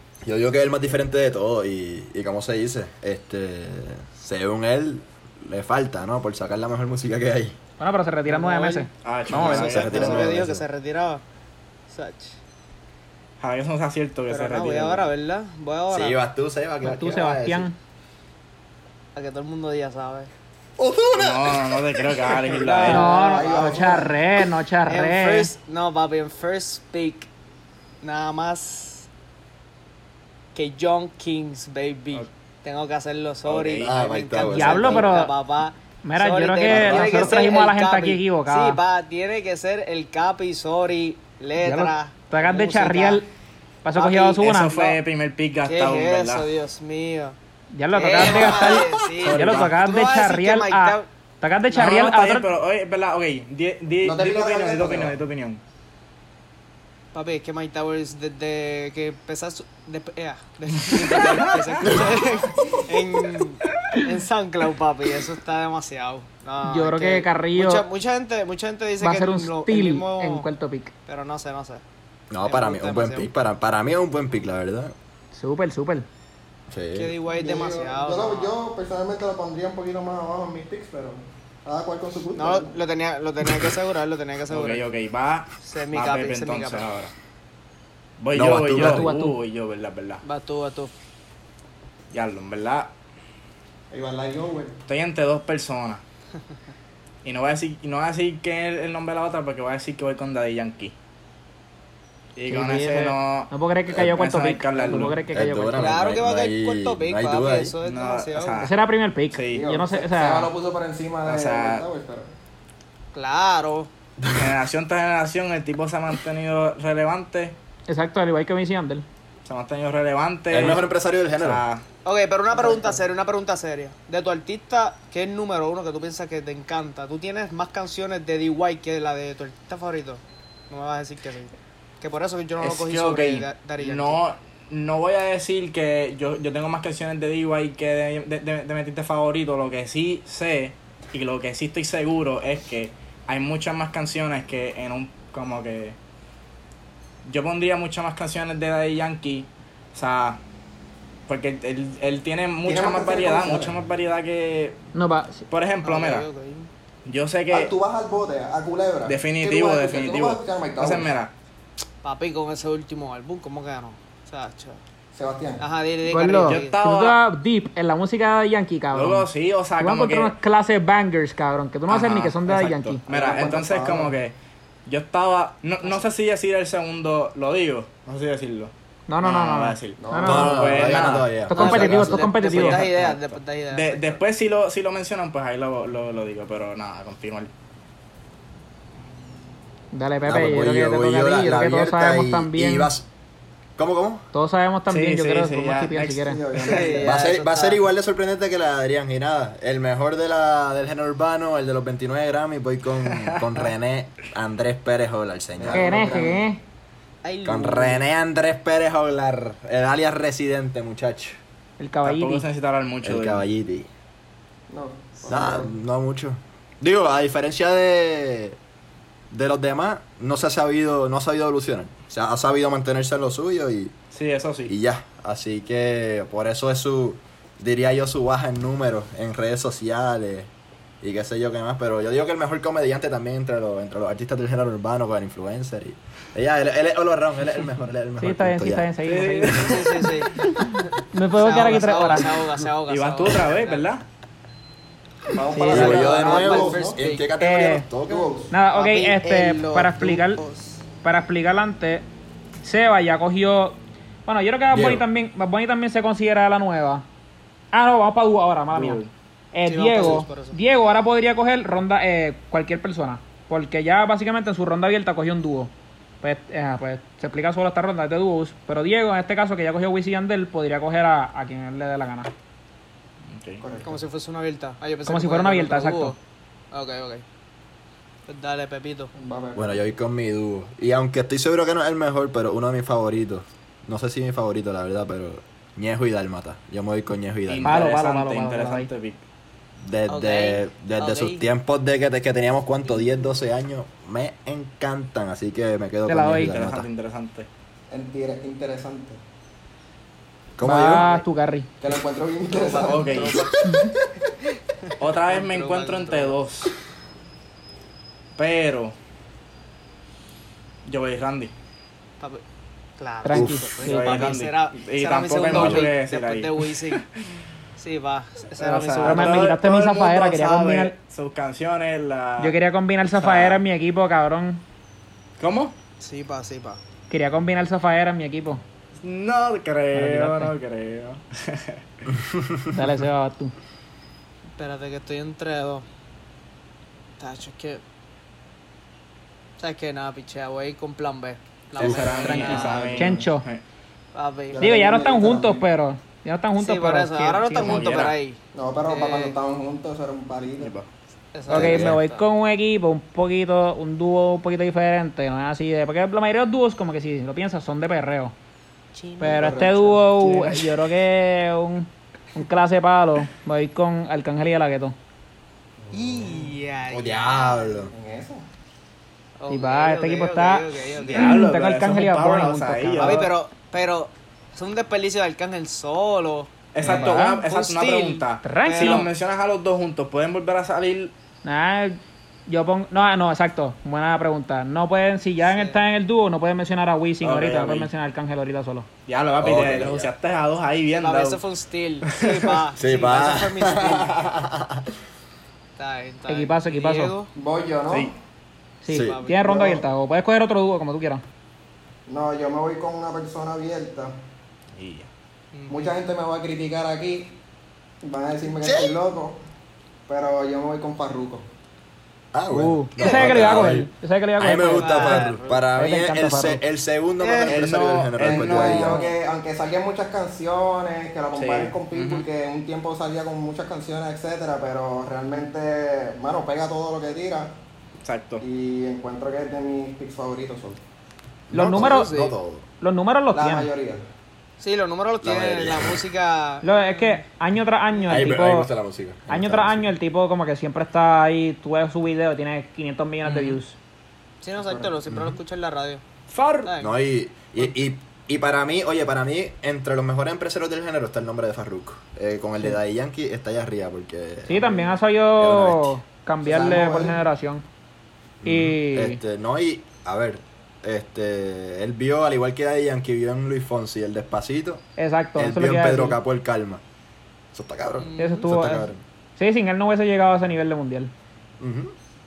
Yo digo que es el más diferente de todo y, y como se dice, este, según él, le falta, ¿no? Por sacar la mejor música que hay. Bueno, pero se retira en nueve Bueno, meses. Ah, chico, Vamos a ver, Javier, se Por retira eso nueve me dijo que veces. se retiraba. Sach. Javier, eso no es cierto que se Pero no, voy retire. ahora, ¿verdad? Voy ahora. Sí, vas tú, Seba. ¿qué Pero vas- tú, qué vas a decir? Sebastián. A que todo el mundo ya sabe. No, no te creo que vas a elegir la No, de él. no, Ahí va, no, ahí va. charré, no En charré. first, no, papi, en first pick. Nada más que John Kings, baby. Ok. Tengo que hacerlo, sorry. Ah, me ahí está, encanta bueno. Diablo, esa pero- tinta, papá. Mira, yo creo te- que tiene nosotros ser trajimos a la el gente aquí capi. equivocada. Sí, pa, tiene que ser el capi, sorry. Ya lo- Letra. Te hagas de música. charrial. Pasó Papi, cogido a Osuna. Eso fue el primer pick ¿Qué gastado, es ¿verdad? eso, Dios mío? Ya lo ¿Qué tocabas de vas a gastar. decir? Ya lo Eh, Tú tocabas de no vas a decir que charrial Mike a. Dow- Tocabas de No, no, charrial está a bien, otro. pero, oye, es verdad, ok, di, di, No te di tu pidas opinión, di tu tanto, opinión, pero- di tu opinión. Papi, es que Mike Towers desde que empezaste desde, eh, ah, desde que empecé a escuchar en, en SoundCloud, papi, eso está demasiado. No, Yo es creo que Carrillo mucha, mucha gente, mucha gente dice Va a que ser un lo- el steal mismo- en cuarto pick. pero no sé, no sé. No, para mí, un buen pick. Para, para mí es un buen pick, la verdad. Súper, súper. Que Sí. D-Way es Yo digo, demasiado. Yo, lo- no. yo personalmente lo pondría un poquito más abajo en mis picks, pero cada cual con su gusto. No, lo tenía, lo tenía que asegurar, lo tenía que Ok, asegurar. ok, va, Semi va capi, Pepe semi entonces capi. ahora. Voy No, yo, vas voy tú, yo, vas tú, vas tú. uh, voy yo, verdad, verdad. Vas tú, vas tú. Ya, en verdad, Ahí va Light Over. estoy entre dos personas. Y no voy a decir, y no voy a decir que es el nombre de la otra, porque voy a decir que voy con Daddy Yankee. Y Sí, con sí, ese ese- no... No puedo creer que cayó Eh, cuarto esa es pick. Carla No puedo Luna. creer que Es cayó dura, cuarto no- Claro no que va a hay- caer cuarto pick, no hay papi, duda ahí. eso es No, demasiado. o sea, pick. Ese era primer pick. Sí. Yo no sé, o Seba sea. lo puso por encima de o sea, Light Over, pero. Claro. generación tras generación, el tipo se ha mantenido relevante. Exacto, al igual que Vinci Ander. Se ha mantenido relevante. El mejor empresario del O género. sea, Ok, pero una pregunta seria, una pregunta seria. De tu artista, ¿qué es el número uno que tú piensas que te encanta? ¿Tú tienes más canciones de D.Y. que la de tu artista favorito? No me vas a decir que sí. Que por eso yo no lo es pues, cogí que, sobre ok, Da- Daddy Yankee. no, no voy a decir que yo, yo tengo más canciones de D.Y. que de, de, de- de mi artista favorito. Lo que sí sé y lo que sí estoy seguro es que hay muchas más canciones que en un. Como que. Yo pondría muchas más canciones de Daddy Yankee. O sea. Porque él, él- él tiene mucha más más canciones variedad, comerciales. mucha más variedad que. No, va. Por ejemplo, Ok, mira, ok. yo sé que. Ah, tú vas al bote, a Culebra. Definitivo, ¿Qué tú vas a escuchar? definitivo. Tú no vas a escuchar Mike Entonces, Towers. mira, Papi, con ese último álbum, ¿cómo que no? Sacho. Sebastián. Ajá, dile, dile, Gordo, Carrillo, yo dile. estaba- tú estás deep en la música de Yankee, cabrón. luego sí, o sea, Tú vas a como que. encontrar unas clases bangers, cabrón, que tú no vas a Ajá, hacer ni que son de Daddy exacto. Yankee. Mira, Ajá, entonces cuántas como palabras. que yo estaba, no, no sé si decir el segundo, lo digo, no sé si decirlo. No, no, no, no. voy a no. decir. No, No, no, no, no. no, todavía no, nada. todavía. Esto es competitivo, esto es De- competitivo. Después das ideas, después das ideas. pues. De- perfecto. después si lo, si lo mencionan, pues ahí lo, lo, lo digo, pero nada, continuar. Dale, Ah, pues Pepe, yo voy creo que te voy toca a la- ti, yo la creo que todos abierta sabemos y- y también. vas- ¿Cómo, cómo? Todos sabemos también, Sí, yo sí, creo, sí, como ya, Skippy, si next. quieres. Sí, obviamente. Sí, Va a, ya, ser, eso va a ser está. igual de sorprendente que la de Adrián Ginada. El mejor de la, del género urbano, el de los 29 Grammy, voy con, con René Andrés Pérez Olar, señor. ¿Qué eres, qué es? Ay, Con Lu- René Andrés Pérez Olar, el alias residente, muchacho. El Tampoco caballito. se necesita hablar mucho El de- caballiti. No. Nah, no mucho. Digo, a diferencia de, de los demás, no se ha sabido, no ha sabido evolucionar. O sea, ha sabido mantenerse en lo suyo y, Sí, eso sí. y ya. Así que por eso es su, diría yo, su baja en números, en redes sociales y qué sé yo qué más. Pero yo digo que el mejor comediante también entre los, entre los artistas del género urbano con el influencer. Y, ella, él, él es all around, él es el mejor, él es el mejor. Sí, está bien, punto, sí, ya. está bien, seguimos, Sí, seguimos. sí, sí. Me puedo Se quedar aquí ahoga, se tres ahoga, horas. Se ahoga, se ahoga. Y se vas tú ahoga. otra vez, ¿verdad? Vamos Sí, para Digo, la yo de vamos para el nuevo, pues, first ¿en pick. qué categoría Eh, nos toca? Duos. Nada, ok, Papi, este, en los para explicar, grupos. para explicar antes, Seba ya cogió, bueno, yo creo que Bad Bunny Diego. también, Bad Bunny también se considera la nueva. Ah, no, vamos para Dúo ahora, mala mía. Dúo. Eh, Sí, vamos pa' Diego, Dúo, por eso. Diego ahora podría coger ronda, eh, cualquier persona, porque ya básicamente en su ronda abierta cogió un dúo. Pues, eh, pues se explica solo esta ronda es de dúos, pero Diego en este caso que ya cogió Wisin y Yandel podría coger a, a quien él le dé la gana. Ok. Correcto. Como si fuese una abierta. Ah, yo pensé Como que si fuera una podía abierta, con otro exacto. dúo. Ok, ok. Pues dale, Pepito. Va a ver. Bueno, yo voy con mi dúo. Y aunque estoy seguro que no es el mejor, pero uno de mis favoritos. No sé si mi favorito, la verdad, pero Ñejo y Dalmata. Yo me voy con Ñejo y Dalmata. Palo, palo, Interesante, palo, palo, interesante pick. Desde, Ok, desde ok. sus tiempos de que, de que teníamos, ¿cuánto? 10, 12 años. Me encantan, así que me quedo Te con la Ñejo doy. y Dalmata. Interesante, interesante. Inter- Interesante. ¿Cómo Vas digo? tu carry. Que lo encuentro bien interesante. Ok. Otra vez me Control, encuentro entre control. dos. Pero. Yo voy Randy. Papi. Claro. Tranqui. Uf, Sí, papi, grande. será, Y será mi tampoco hay segundo mucho que pick decir después ahí. de Wisin. Sí, va. Será O mi sea, segundo me- pick. me todo- quitaste todo mi el mundo zafadera, quería sabe combinar- Sus canciones, la. Yo quería combinar Zafaera en mi equipo, cabrón. ¿Cómo? Sí, pa, sí, pa. Quería combinar Zafaera en mi equipo. No creo, Me la no creo. Dale, Seba, vas tú. Espérate que estoy entre dos. Tacho, es que... ¿Sabes qué? Nada, pichea. Voy a ir con plan B. Plan B. Será Tranqui. mía, saben. Chencho. Eh, Papi. Yo Digo, ya no están Pero juntos, también- pero. Ya no están juntos, Sí, por pero. eso. sí, Ahora no sí, están como juntos, quiera. pero ahí. No, pero Eh, para cuando estábamos juntos eso era un palito. Eso Ok, es me voy cierto. con un equipo un poquito, un dúo un poquito diferente, no es así de. Porque la mayoría de los dúos, como que si lo piensas, son de perreo. Pero este dúo, eh, yo creo que es un, un clase palo. Voy con Arcángel y el Agueto. Y ya, Oh, ya. diablo. En eso. Y va, Ok, este ok, equipo ok, está- ok, Diablo, ok. Tengo pero eso es Arcángel y un Bad Bunny powerhouse juntos, ahí, cabrón. yo- Papi, pero, pero es un desperdicio de Arcángel solo. Exacto, Ajá. una, exacto, una Hostil. pregunta. Tranqui. Si los mencionas a los dos juntos, ¿pueden volver a salir? Ah, yo pongo. No, ah, no, exacto. Buena pregunta. No pueden, si ya Sí. están en el dúo, no pueden mencionar a Wisin Ok, ahorita, no ok. pueden mencionar a Arcángel ahorita solo. Diablo, Oh, papi, Ok, te ya. negociaste a dos ahí bien Papi, dado. eso fue un steal. Sí, pa. Sí, pa. Eso fue mi steal. Está bien, está bien. Equipazo, equipazo. Diego, Voy yo, ¿no? Sí. Sí, Sí. tienes ronda Yo- abierta. O puedes coger otro dúo como tú quieras. No, yo me voy con una persona abierta. Y ya. Mucha gente me va a criticar aquí. Van a decirme que estoy loco. Pero yo me voy con Farruko. Ah, Uh, yo sabía que lo iba a coger. Yo sabía que lo iba A a mí coger. me gusta Ah, Farru. Para a mí mí me es encanta el, se- Farru. el segundo Eh, mejor él empresario del no- género él después No, de Pues ahí, ya. aunque, aunque salgan muchas canciones, que lo comparen Sí. con Pitbull, Ujú. que un tiempo salía con muchas canciones, etcétera, pero realmente, mano, pega todo lo que tira Exacto. y encuentro que es de mis picks favoritos. son. Los No números- todos, No todos. Los números los La tiene. mayoría. Sí, los números los La tiene, mayoría. la música. Lo- es que año tras año Ahí el me- tipo. ahí me gusta la música. Me Año gusta la tras música. año el tipo como que siempre está ahí, tú ves su video, tiene 500 millones de views. Sí, no, exacto, lo- siempre lo escucho en la radio. Far. Está bien. No, y, y, y, y para mí, oye, para mí, entre los mejores empresarios del género está el nombre de Farruko. Eh, con el de Daddy Yankee está allá arriba porque... Sí, también ha Es una sabido bestia. cambiarle Susana por Boyle. generación. Y Este, no, y a ver, este, él vio, al igual que Daddy Yankee, vio en Luis Fonsi el Despacito, exacto, él eso es lo vio en que iba a Pedro decir. Capó el Calma. Eso está cabrón. Mm, Eso Eso estuvo. eh, está cabrón. Sí, sin él no hubiese llegado a ese nivel de mundial. Ujú.